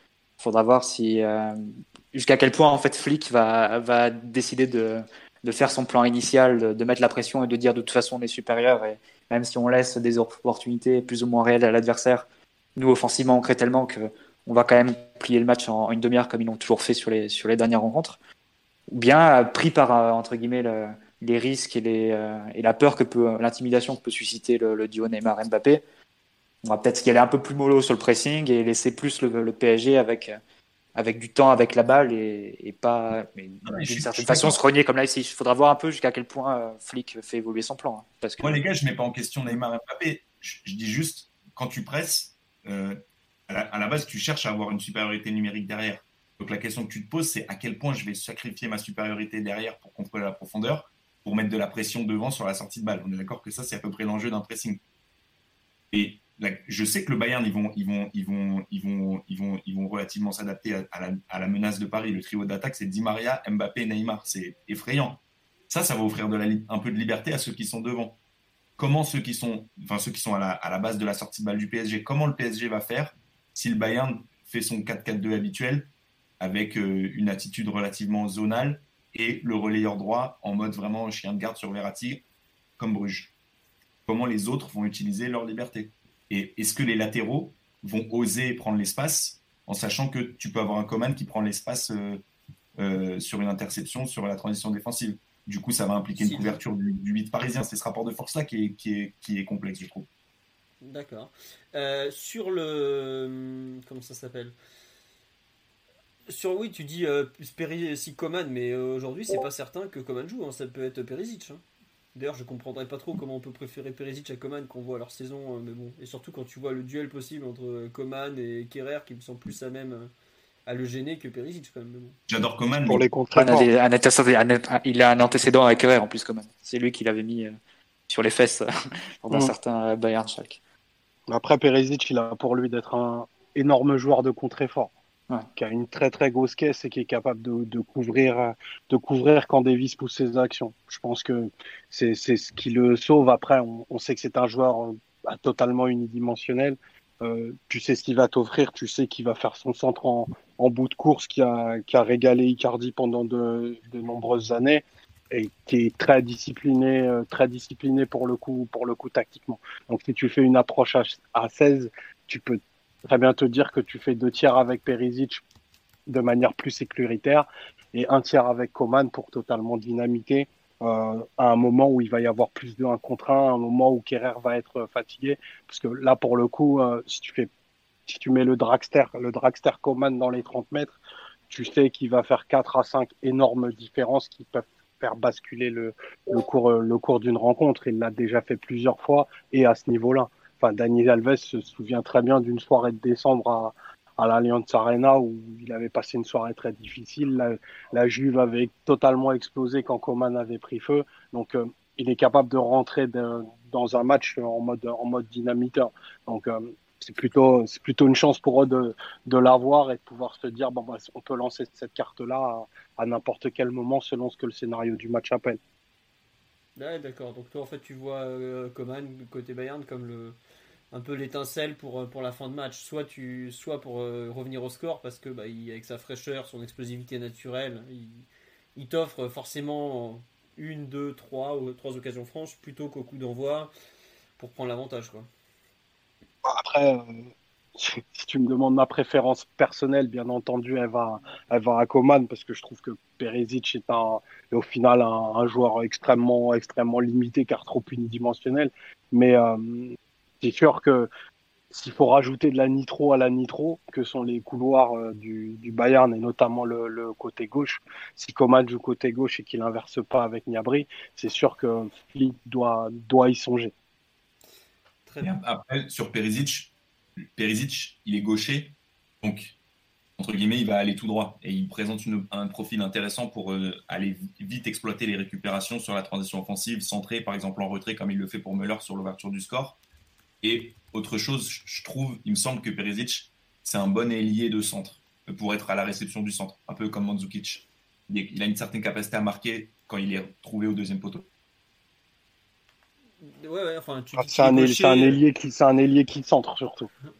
faudra voir si euh, jusqu'à quel point en fait Flick va, décider de, faire son plan initial, de, mettre la pression et de dire de toute façon on est supérieur et même si on laisse des opportunités plus ou moins réelles à l'adversaire, nous offensivement on crée tellement que on va quand même plier le match en, une demi-heure comme ils l'ont toujours fait sur les, dernières rencontres. Ou bien pris par euh, entre guillemets les risques euh, et la peur que peut l'intimidation que peut susciter le, duo Neymar Mbappé, on va peut-être y aller un peu plus mollo sur le pressing et laisser plus le, le PSG avec avec du temps avec la balle et, pas d'une certaine façon se renier comme là ici. Il faudra voir un peu jusqu'à quel point euh, Flick fait évoluer son plan. Hein, parce que... Moi les gars, je mets pas en question Neymar et Mbappé. Je, dis juste quand tu presses, euh, à, la, base tu cherches à avoir une supériorité numérique derrière. Donc la question que tu te poses, c'est à quel point je vais sacrifier ma supériorité derrière pour contrôler la profondeur, pour mettre de la pression devant sur la sortie de balle. On est d'accord que ça c'est à peu près l'enjeu d'un pressing. Et je sais que le Bayern, ils vont, ils vont, ils vont, ils vont, ils vont, ils vont relativement s'adapter à, la, menace de Paris. Le trio d'attaque, c'est Di Maria, Mbappé, Neymar. C'est effrayant. Ça, ça va offrir un peu de liberté à ceux qui sont devant. Comment ceux qui sont, enfin ceux qui sont à la, à la base de la sortie de balle du PSG, comment le PSG va faire si le Bayern fait son 4-4-2 habituel avec euh, une attitude relativement zonale et le relayeur droit en mode vraiment chien de garde sur Verratti comme Bruges? Comment les autres vont utiliser leur liberté? Et est-ce que les latéraux vont oser prendre l'espace en sachant que tu peux avoir un Coman qui prend l'espace euh, euh, sur une interception, sur la transition défensive? Du coup, ça va impliquer une couverture du, 8 parisien. C'est ce rapport de force-là qui est, qui, est, qui est complexe, je trouve. D'accord. Euh, sur le. Comment ça s'appelle? Sur oui, tu dis euh, si Coman, mais aujourd'hui c'est pas certain que Coman joue. Hein. ça peut être Perisic. Hein. D'ailleurs, je comprendrais pas trop comment on peut préférer Perisic à Coman qu'on voit leur saison, euh, mais bon. Et surtout quand tu vois le duel possible entre euh, Coman et Kerrer qui me semble plus à même euh, à le gêner que Perisic quand même. J'adore Coman. Pour les il a un antécédent avec Kerrer en plus Coman. C'est lui qui l'avait mis sur les fesses dans un mm. certain Bayern Schalke. Après Perisic, il a pour lui d'être un énorme joueur de contre-effort qui a une très très grosse caisse et qui est capable de, de couvrir de couvrir quand Davis pousse ses actions. Je pense que c'est ce qui le sauve. Après, on, on sait que c'est un joueur euh, bah, totalement unidimensionnel. Euh, tu sais ce qu'il va t'offrir, tu sais qu'il va faire son centre en, en, bout de course qui a, qui a régalé Icardi pendant de, de, nombreuses années et qui est très discipliné, euh, très discipliné pour le coup, pour le coup tactiquement. Donc si tu fais une approche à, à 16, tu peux très bien te dire que tu fais deux tiers avec Perisic de manière plus sécuritaire et un tiers avec Coman pour totalement dynamiter euh, à un moment où il va y avoir plus de 1 contre 1, un moment où Kerrer va être fatigué. Parce que là, pour le coup, euh, si, tu fais, si tu mets le dragster, le dragster Coman dans les 30 mètres, tu sais qu'il va faire 4 à 5 énormes différences qui peuvent faire basculer le, le cours, le cours d'une rencontre. Il l'a déjà fait plusieurs fois et à ce niveau-là. Enfin, Daniel Alves se souvient très bien d'une soirée de décembre à, à l'Allianz Arena où il avait passé une soirée très difficile. La, Juve avait totalement explosé quand Coman avait pris feu. Donc, euh, il est capable de rentrer dans un match en mode, en mode dynamiteur. Donc, euh, c'est plutôt, c'est plutôt une chance pour eux de, de l'avoir et de pouvoir se dire, bon, bah, on peut lancer cette carte-là à, n'importe quel moment selon ce que le scénario du match appelle. D'accord. Donc, toi, en fait, tu vois euh, Coman côté Bayern comme le, un peu l'étincelle pour, euh, la fin de match. Soit, tu, soit pour euh, revenir au score, parce que bah, avec sa fraîcheur, son explosivité naturelle, il, t'offre forcément une, deux, trois, occasions franches plutôt qu'au coup d'envoi pour prendre l'avantage. Quoi. Après, si tu me demandes ma préférence personnelle, bien entendu, elle va, elle va à Coman parce que je trouve que Perisic est, un, au final un, joueur extrêmement, extrêmement limité car trop unidimensionnel. Mais c'est sûr que s'il faut rajouter de la nitro à la nitro, que sont les couloirs euh, du, Bayern et notamment le, côté gauche, si Coman joue côté gauche et qu'il inverse pas avec Niabri, c'est sûr que Flick doit, doit y songer. Très bien. Après, sur Perisic, Perisic, il est gaucher, donc entre guillemets, il va aller tout droit et il présente un profil intéressant pour euh, aller vite exploiter les récupérations sur la transition offensive, centrée par exemple en retrait comme il le fait pour Müller sur l'ouverture du score. Et autre chose, je trouve, il me semble que Perisic, c'est un bon ailier de centre pour être à la réception du centre, un peu comme Mandzukic. Il a une certaine capacité à marquer quand il est trouvé au deuxième poteau. Ouais, ouais, enfin, ah, c'est un, ailier qui, c'est un ailier qui centre surtout.